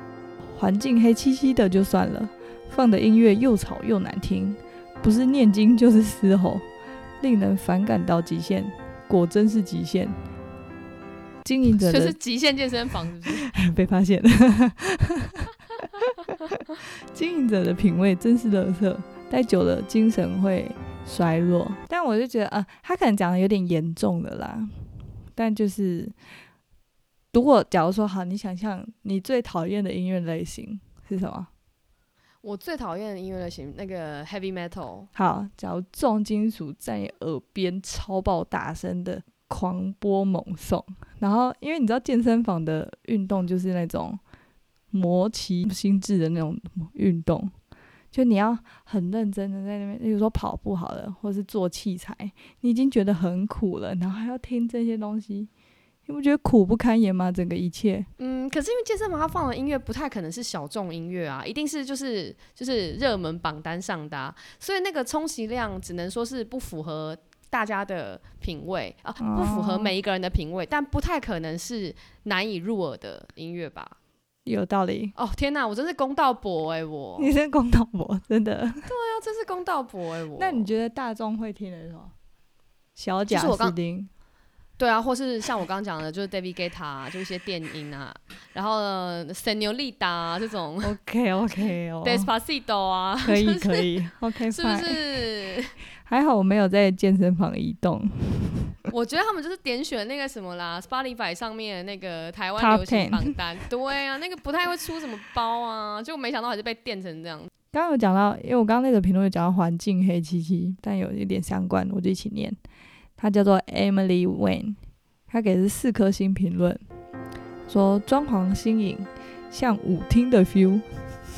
环境黑漆漆的就算了，放的音乐又吵又难听，不是念经就是嘶吼，令人反感到极限，果真是极限。经营者 就的是极限健身房是不 是？被发现。经营者的品味真是垃圾，待久了精神会衰弱。但我就觉得，啊、他可能讲的有点严重了啦。但就是，如果假如说好，你想象你最讨厌的音乐类型是什么？ 我最讨厌的音乐类型那个 heavy metal，好，假如重金属在你耳边超爆大声的狂播猛送，然后因为你知道健身房的运动就是那种磨其心智的那种运动，就你要很认真的在那边，例如说跑步好了，或是做器材，你已经觉得很苦了，然后还要听这些东西，你不觉得苦不堪言吗？整个一切，嗯，可是因为健身房它放的音乐不太可能是小众音乐啊，一定是就是就是热门榜单上的、啊，所以那个充其量只能说是不符合大家的品味啊，不符合哦每一个人的品味，但不太可能是难以入耳的音乐吧。有道理。哦天哪，我真是公道博哎、我，你是公道婆，真的。那真是公道博哎、我。那你觉得大众会听的是什么？小贾其实我刚斯汀。对啊，或是像我刚刚讲的，就是 David Guetta，、啊、就一些电音啊，然后呢 Senorita 啊这哦种 OK OK 哦 Despacito 啊，可以可以，OK 是不 fine。是？还好我没有在健身房移动 我觉得他们就是点选那个什么啦，Spotify 上面的那个台湾 Top 流行10榜单。 对啊，那个不太会出什么包啊，结果没想到还是被电成这样。刚刚有讲到，因为我刚刚那个评论有讲到环境黑漆漆，但有一点相关，我就一起念。它叫做 Emily Wayne，她给的是四颗星评论，说装潢新颖，像舞厅的 feel，